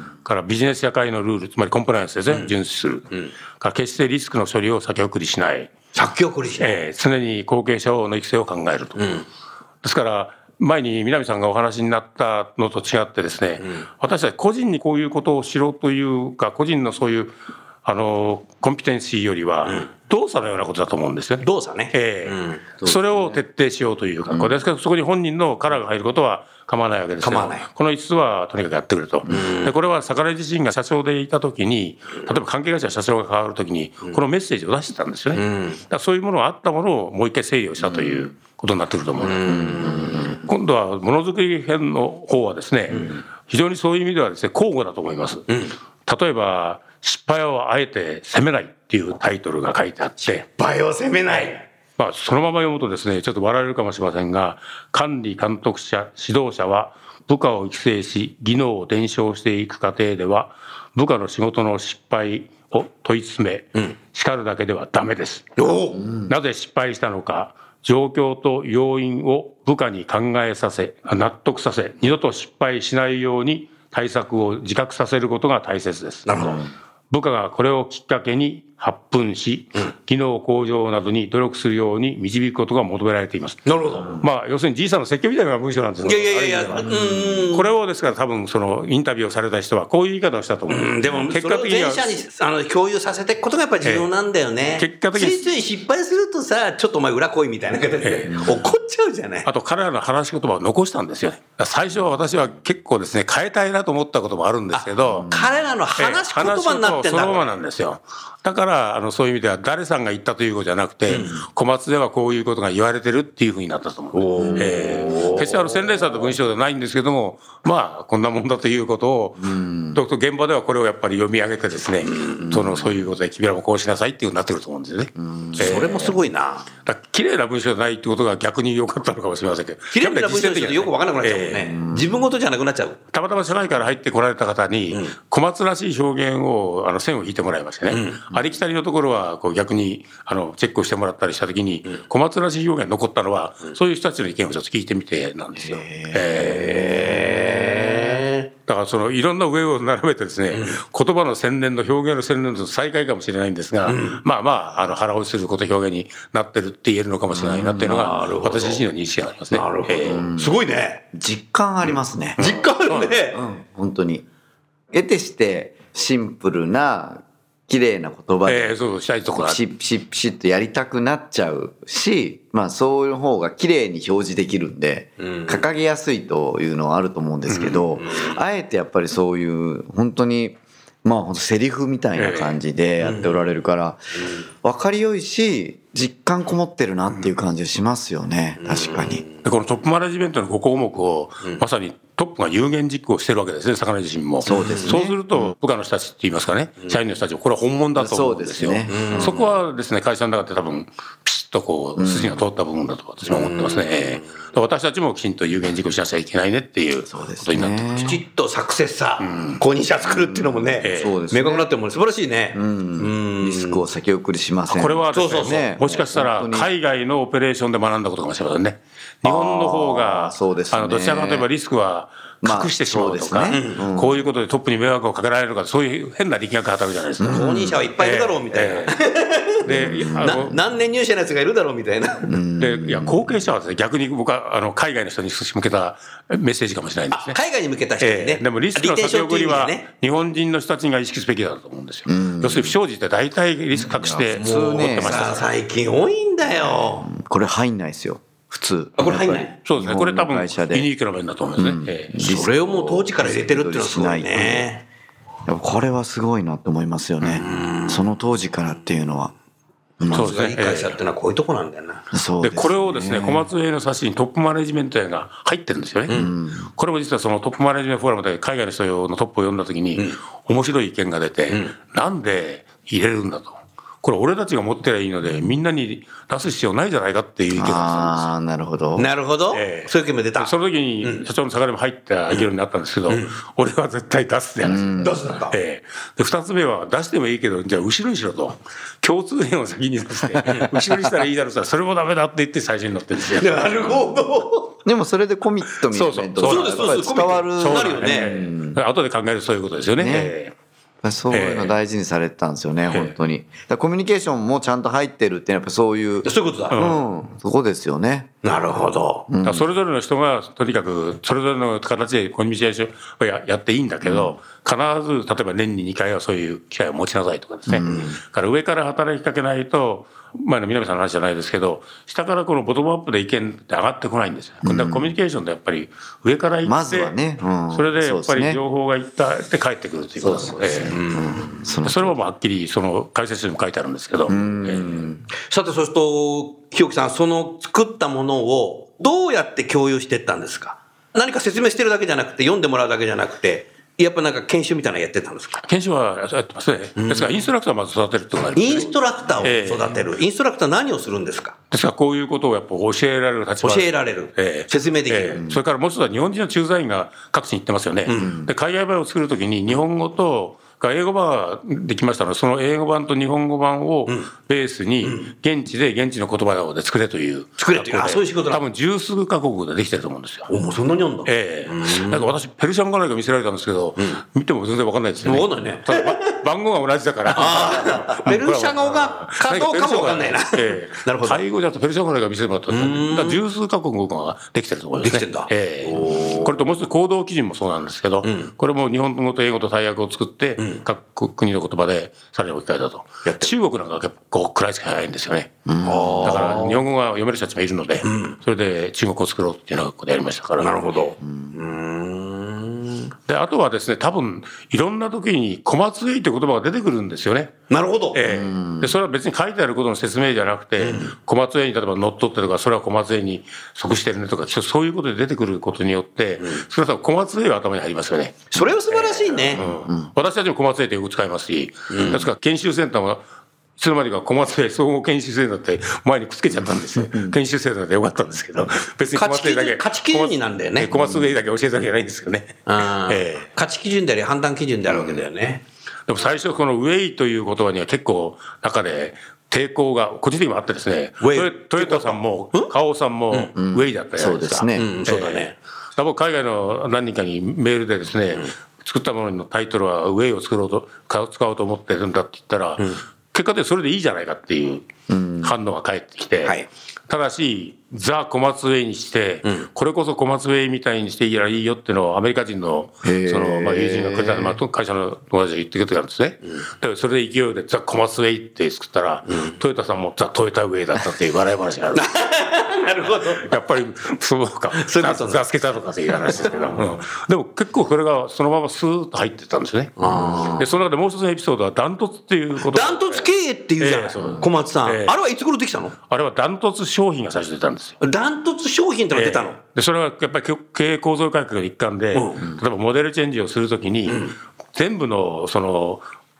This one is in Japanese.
からビジネス社会のルール、つまりコンプライアンスですね、遵守する、から決してリスクの処理を先送りしない、作曲を繰りしないええ常に後継者の育成を考えると。ですから前に南さんがお話になったのと違ってですね、私たち個人にこういうことをしろというか個人のそういうあのコンピテンシーよりは動作のようなことだと思うんですよね。動作ね。ええうんそれを徹底しようという格好ですけど、そこに本人のカラーが入ることは構わないわけですけど構わないこの5つはとにかくやってくると、でこれは桜井自身が社長でいたときに、例えば関係会社、社長が変わるときに、このメッセージを出してたんですよね、だからそういうものがあったものをもう一回整理をしたということになってくると思う、今度はものづくり編の方はですね、非常にそういう意味ではですね交互だと思います、例えば「失敗をあえて責めない」っていうタイトルが書いてあって。倍を責めない。まあ、そのまま読むとですね、ちょっと笑えるかもしれませんが、管理監督者、指導者は部下を育成し、技能を伝承していく過程では、部下の仕事の失敗を問い詰め、叱るだけではダメです。おうなぜ失敗したのか、状況と要因を部下に考えさせ、納得させ、二度と失敗しないように対策を自覚させることが大切ですな。るほど。部下がこれをきっかけに発奮し、技能向上などに努力するように導くことが求められています。なるほど。まあ、要するにじいさんの説教みたいな文章なんですいけやどいやいやいや、うん。これをですから多分そのインタビューをされた人はこういう言い方をしたと思う、でも、結結果果的的にには全社にあの共有させていくことがやっぱり重要なんだよね。ええ結果的についつい失敗するとさ、ちょっとお前裏来いみたいな形で、怒っちゃうじゃない。あと彼らの話し言葉を残したんですよね最初は私は結構ですね変えたいなと思ったこともあるんですけど彼らの話し言葉になってんだええ話し言葉をそのままなんですよ。だから、あの、そういう意味では、誰さんが言ったということじゃなくて、小松ではこういうことが言われてるっていうふうになったと思う。ええ決してあの、洗練された文章ではないんですけども、まあ、こんなもんだということを、とと現場ではこれをやっぱり読み上げてですね、その、そういうことで、君らもこうしなさいっていうふうになってくると思うんですよね。ええそれもすごいな。だから綺麗な文章じゃないってことが逆に良かったのかもしれませんけど。綺麗な文章やっぱり実践で的言うにはとねよく分からなくなっちゃうもんええね。自分事じゃなくなっちゃう。たまたま社内から入ってこられた方に、小松らしい表現をあの線を引いてもらいましてね、ありきたりのところはこう逆にあのチェックをしてもらったりしたときに、小松らしい表現が残ったのは、そういう人たちの意見をちょっと聞いてみてなんですよ。ええだからそのいろんな上を並べてですね、言葉の洗練の表現の洗練の再開かもしれないんですが、まあまああの腹落ちすること表現になってるって言えるのかもしれないなっていうのが、うんなるほど私自身の認識がありますね。ええすごいね。実感ありますね。実感あるねう。ん、本当に。得てして、シンプルな、綺麗な言葉えでえ、そうそうしたいところピシッピシッピシッとやりたくなっちゃうし、まあそういう方が綺麗に表示できるんで、掲げやすいというのはあると思うんですけど、あえてやっぱりそういう、本当に、まあ本当セリフみたいな感じでやっておられるから、分かりよいし、実感こもってるなっていう感じはしますよね。確かに。でこのトップマネジメントの5項目を、まさにトップが有言実行してるわけですね、魚自身も。そうですねそうすると、部下の人たちって言いますかね、社員の人たちも、これは本物だと思うんですよ。そそうですねこはですね、会社の中で多分、ピシッとこう、筋が通った部分だと私も思ってますね。ええ私たちもきちんと有言実行しなきゃいけないねっていうこそうでとすになってねき。ちっとサクセッサー、購入者作るっていうのもね、そうですね明確になってるもんね素晴らしいね。リスクを先送りしません。これはですねそうそうそうもしかしたら本当に海外のオペレーションで学んだことかもしれませんね。日本の方あが、ーそうですねあのどちらかといえばリスクはまあ隠してしまうとか、そうですねうんこういうことでトップに迷惑をかけられるとか、そういう変な力学が働くじゃないですか。購入者はいっぱいいるだろうみたいな。で、いやあなの何年入社のやつがいるだろうみたいな。でいや後継者はですね逆に僕はあの海外の人に向けたメッセージかもしれないんですあ ね。海外に向けた人にね。ええでもリスクリのテンシ先ョンって送いうり意味はでね。日本人の人たちが意識すべきだと思うんですよ。要するに不祥事って大体リスク隠して起通こっねてましたからさあ最近多いんだよ。これ入んないですよ。普通。あこれ入んないやっぱりそうですね、これ多分ユニ会社で。やっークな面だと思うんですね。ええそれをもう当時から入れてるっていうのはすごいね。ぱこれはすごいなと思いますよね。その当時からっていうのは。そうそですれがいねい。会社ってのはこういうとこなんだよな。そうでです、ね。これをですね、小松栄の冊子にトップマネジメントやが入ってるんですよね。これも実はそのトップマネジメントフォーラムで海外の人用のトップを読んだときに、面白い意見が出て、なんで入れるんだと。これ俺たちが持ってりゃいいので、みんなに出す必要ないじゃないかっていう意見が出たんですよああ、なるほど。なるほど。ええそういう意見も出た。その時に社長の下がりも入った議論になったんですけど、俺は絶対出すじゃないですか。どうすんだったええ、で2つ目は出してもいいけどじゃあ後ろにしろと共通点を先に出して後ろにしたらいいだろうさそれもダメだって言って最初に乗ってるんですよ。なるほど。でもそれでコミットメントそうそうがそうでやっぱすり伝わる。そうやなっるよね。ええ後で考えるとそういうことですよね。ねえぱりそういうの大事にされてたんですよね、本当に。だからコミュニケーションもちゃんと入ってるって、やっぱそういう、そういうことだ。うん、そこですよね。なるほど。えだからそれぞれの人がとにかくそれぞれの形でコミュニケーションをややっていいんだけど、必ず例えば年に2回はそういう機会を持ちなさいとかですね、だから上から働きかけないと前の南さんの話じゃないですけど下からこのボトムアップで意見って上がってこないんですよ。だからコミュニケーションでやっぱり上から行って、まずはねうんそれでやそうっぱですりね情報がいったって帰ってくるということですそうえですえそのそれはもうはっきりその解説書にも書いてあるんですけど、ええさて、そうすると、日置さん、その作ったものをどうやって共有していったんですか何か説明してるだけじゃなくて、読んでもらうだけじゃなくて、やっぱなんか研修みたいなのやってたんですか研修はやってますね。ですからインストラクターをまず育てるってことなんですイねンストラクターを育てる。インストラクター何をするんですかですからこういうことをやっぱ教えられる立場教でえられる。説明できえる。えそれからもう一つは日本人の駐在員が各地に行ってますよね。で海外版を作るときに日本語とが英語版ができましたので、その英語版と日本語版をベースに、現地で現地の言葉で作れという。作れという学校であそういう仕事な多の分十数カ国でできてると思うんですよ。お、もうそんなに読んだ。ええなんか私、ペルシャンか何か見せられたんですけど、見ても全然わかんないですよね。わかんないねただば番号が同じだ から。ペルシャ語がかどうかもわかんないな。ええ なるほどタイ語だとペルシャ語なんか見せてもらったんですよだから十数カ国語ができてると思いますね。できてんだええこれともう一つ行動基準もそうなんですけど、これも日本語と英語と大訳を作って、各国の言葉でさらに置き換えたと。中国なんか結構食らいつき早いんですよね。だから日本語が読める人たちもいるので、それで中国を作ろうっていうのがここでやりましたから。なるほど。で、あとはですね、多分、いろんな時に小松いって言葉が出てくるんですよね。なるほど。ええ、でそれは別に書いてあることの説明じゃなくて、小松絵に例えば乗っ取ってとか、それは小松絵に即してるねとか、そそういうことで出てくることによって、少なくとも小松絵は頭に入りますよね。それは素晴らしいね。私たちも小松絵ってよく使いますし、ですから研修センターもいつの間にか小松江総合研修生だって前にくっつけちゃったんですよ。研修生だってよかったんですけど、別に小松江だけ。価値基準価値基準になんだよね小松江だけ教えたわけじゃないんですよね。うんええ価値基準であり判断基準であるわけだよね。でも最初このウェイという言葉には結構中で抵抗が個人的にもあってですね。ウトェイヨトヨタさんも、カオさんもウェイだったじゃないですか。そうですねうん、そうだね。多分海外の何人かにメールでですね、作ったもののタイトルは「ウェイを作ろうとか使おうと思ってるんだ」って言ったら、結果でそれでいいじゃないかっていう反応が返ってきて、はいただし「ザ・小松ウェイ」にして、これこそ小松ウェイみたいにしていやいいよっていうのをアメリカ人のそへーの、まあ、友人がくれた、まあ、と会社の友達が言ってくれたんですね、でそれで勢いで「ザ・小松ウェイ」って作ったら、トヨタさんも「ザ・トヨタウェイ」だったっていう笑い話がある。なるほど。 やっぱりそうか、そういうざことねざつけたとかっていう話ですけど、うんでも結構それがそのままスーッと入ってったんですね。で、その中でもう一つのエピソードはダントツっていうことダントツ経営っていうじゃなええそうい、小松さん。ええあれはいつ頃できたのあれはダントツ商品が最初出たんですよ。ダントツ商品ってのが出たの。でそれはやっぱりきょ経営構造改革の一環で、うん例えばモデルチェンジをするときに、全部のその